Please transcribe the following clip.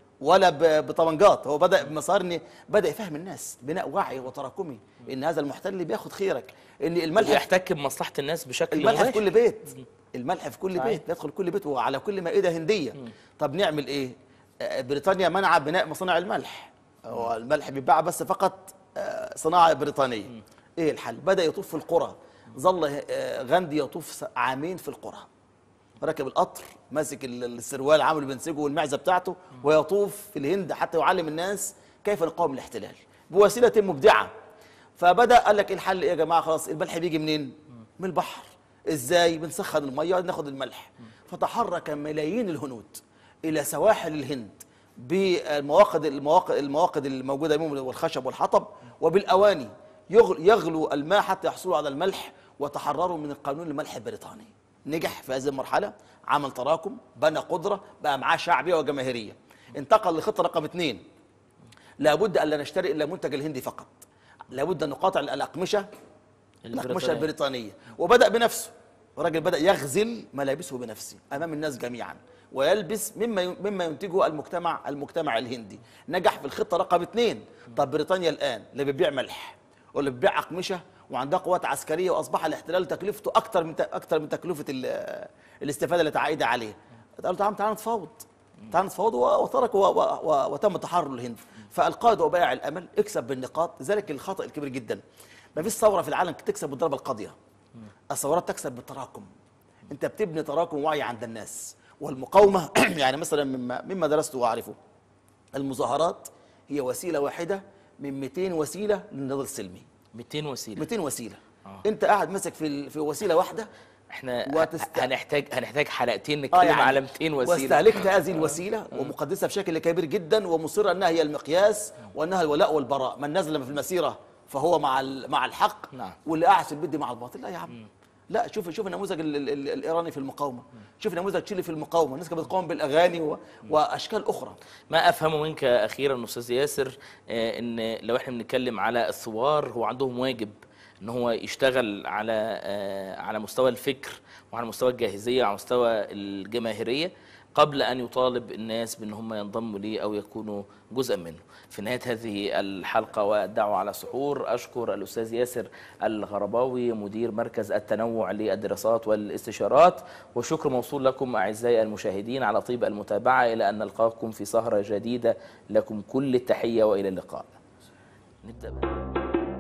ولا ب- بطبنجات. هو بدأ بمسار ان بدأ يفهم الناس بناء وعي وتراكمي إن هذا المحتل بياخد خيرك إن الملح يحتك بمصلحة الناس بشكل الملح في. كل بيت. الملح في كل. بيت بيدخل كل بيت وعلى كل مائدة هندية. طب نعمل إيه؟ آه، بريطانيا منع بناء مصانع الملح. هو الملح بيتباع بس فقط آه، صناعة بريطانية. إيه الحل؟ بدأ يطوف في القرى. ظل آه، غاندي يطوف عامين في القرى. راكب القطر ماسك ال- السروال عامل بنسجه والمعزة بتاعته ويطوف في الهند حتى يعلم الناس كيف نقاوم الاحتلال. بوسيلة مبدعة. فبدأ قال لك إيه الحل؟ إيه يا جماعة؟ خلاص الملح بيجي منين؟ من البحر. إزاي؟ بنسخن المية ناخد الملح. فتحرك ملايين الهنود إلى سواحل الهند بالمواقد المواقد المواقد الموجودة منهم والخشب والحطب وبالأواني يغل- يغلو الماء حتى يحصلوا على الملح وتحرروا من القانون الملح البريطاني. نجح في هذه المرحلة عمل تراكم بنى قدرة بقى معاه شعبيه وجماهيرية. انتقل لخطه رقم اثنين لابد أن لا نشتري إلا منتج الهندي فقط. لابد أن نقاطع الأقمشة الأقمشة البريطانية. وبدأ بنفسه. الراجل بدأ يغزل ملابسه بنفسه أمام الناس جميعا ويلبس مما مما ينتجه المجتمع المجتمع الهندي. نجح في الخطة رقم اثنين طب بريطانيا الآن اللي بتبيع ملح واللي بتبيع أقمشة وعندها قوات عسكرية وأصبح الاحتلال تكلفته أكثر من أكثر من تكلفة ال- الاستفادة اللي تعايد عليه. قالوا تعالوا تعالوا نتفاوض. تعالوا نتفاوض وتركوا وتم تحرر الهند. فالقائد وبائع الأمل اكسب بالنقاط ذلك الخطا الكبير جدا. ما فيش ثورة في العالم تكسب بالضربة القاضية. الثورات تكسب بالتراكم. أنت بتبني تراكم وعي عند الناس. والمقاومة يعني مثلا مما مما درسته وأعرفه. المظاهرات هي وسيلة واحدة من 200 وسيلة للنضال السلمي. 200 وسيلة. 200 وسيلة. آه. انت قاعد ماسك في في وسيلة واحدة إحنا وتست- هنحتاج هنحتاج حلقتين نتكلم على 200 وسيلة. واستهلكت هذه الوسيلة ومقدسها بشكل كبير جدا ومصره أنها هي المقياس وأنها الولاء والبراء. من نزل في المسيرة فهو مع مع الحق نعم. واللي قاعد في البيت مع الباطل. لا يا عم. لا شوف شوف النموذج ال- ال- ال- الإيراني في المقاومة. شوف نموذج تشيلي في المقاومة. الناس كانت بتقاوم بالأغاني. وأشكال أخرى. ما أفهمه منك أخيرا أستاذ ياسر آه، إن لو إحنا بنتكلم على الثوار هو عندهم واجب إن هو يشتغل على آه، على مستوى الفكر وعلى مستوى الجاهزية وعلى مستوى الجماهيرية. قبل أن يطالب الناس بأن هم ينضموا ليه أو يكونوا جزءا منه. في نهاية هذه الحلقة والدعوة على سحور أشكر الأستاذ ياسر الغرباوي مدير مركز التنوع للدراسات والاستشارات والشكر موصول لكم أعزائي المشاهدين على طيب المتابعة إلى أن نلقاكم في سهرة جديدة لكم كل التحية وإلى اللقاء. نبدأ بقى.